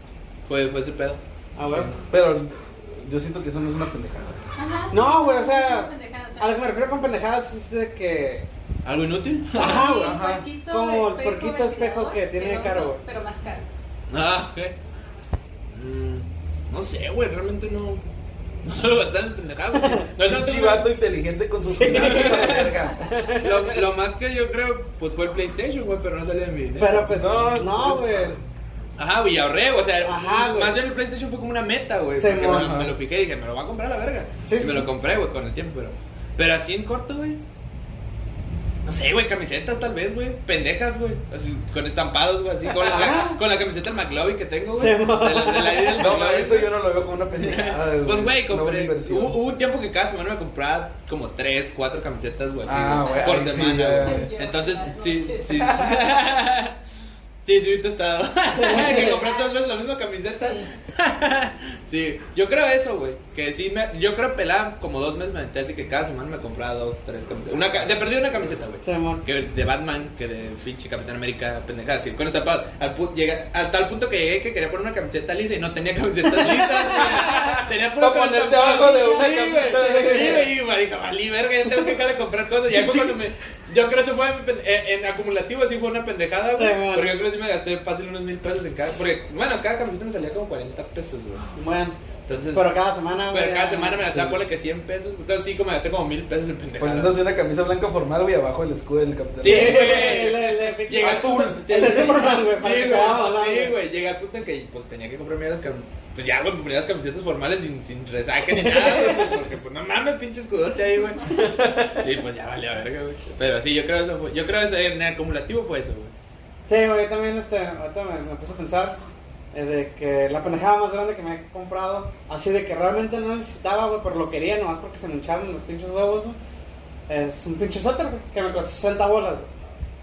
Fue, fue ese pedo. Ah, güey. Pero yo siento que eso no es una pendejada. Ajá, sí, No, güey, o sí, sea. pendejadas, A lo que me refiero con pendejadas es de que. ¿Algo inútil? Ajá, Como güey. el ajá. puerquito Como el espejo puerquito espejo ventilador, que tiene no caro, uso, güey. Pero más caro. Ah, ok. Mm, no sé, güey. Realmente no. No lo gasté en pendejadas, güey. No, no, Pinche tengo- vato inteligente con sus finanzas a la verga. Lo, lo más que yo creo, pues fue el PlayStation, güey, pero no salió de mi dinero. Pero pues. No, No, pues, güey. Ajá, güey, ahorré, o sea, Ajá, güey. más bien el PlayStation fue como una meta, güey. Sí, porque mo- me, lo- ajá. me lo piqué y dije, me lo voy a comprar a la verga. Sí, y sí, me sí. lo compré, güey, con el tiempo, pero. Pero así en corto, güey. No sé, güey, camisetas tal vez, güey. Pendejas, güey. Así, con estampados, güey, así. Con la, con la camiseta del McLovin que tengo, güey. Sí, mo- de la, de la idea del No, McLovin, eso yo güey. no lo veo como una pendejada. Pues, güey. güey, Una buena compré. inversión. Hubo, hubo un tiempo que cada semana me compraba como 3, 4 camisetas, güey, así, Ah, güey, güey, por ahí sí, semana, ya, güey. ya. Entonces, Las sí, sí. noches. Sí, sí, sí, vi tu estado. que compré dos veces la misma camiseta. Sí, yo creo eso, güey. Que sí, me, yo creo pelada como dos meses me aventé, así que cada semana me compraba dos, tres camisetas. Una, ca- de perdí una camiseta, güey. Sí, amor. Que de Batman, que de pinche Capitán América, pendejada, así, con estampados. Al, pu- llegué- al tal punto que llegué que quería poner una camiseta lisa y no tenía camisetas lisas, güey. Tenía puro Pa' ponerte estampados. abajo de una Sí, güey, camiseta. Sí, güey, y me dije, valí verga, ya tengo que dejar de comprar cosas. Ya fue cuando me. Yo creo que eso fue en, pen- en- en acumulativo, así fue una pendejada, güey. Sí, man. porque yo creo que sí me gasté fácil unos mil pesos en cada. Porque, bueno, cada camiseta me salía como 40 pesos, güey. Bueno. Entonces. Pero cada semana, güey. pero cada semana me gastaba, Sí. ponle que 100 pesos. Entonces, sí, como me gasté como mil pesos en pendejadas. Poniéndose una camisa blanca formal, güey, abajo el escudo del capitán. Sí, Sí, güey. güey, le- le- pinche- Llegué al punto. Sí, sí, sí, por favor, güey, Sí, para que güey, se vaya volando, sí, güey, llegué al punto en que pues tenía que comprarme las camisetas. Pues ya, güey, me ponía las camisetas formales sin, sin resaca ni nada, güey. Porque pues no mames, pinche escudote ahí, güey. Y pues ya vale a verga, güey. Pero sí, yo creo eso fue. Yo creo eso en acumulativo fue eso, güey. Sí, güey, yo también este, ahorita me, me puse a pensar eh, de que la pendejada más grande que me he comprado, así de que realmente no necesitaba, güey, pero lo quería nomás porque se me hincharon los pinches huevos, güey. Es un pinche suéter, güey, que me costó 60 bolas, güey.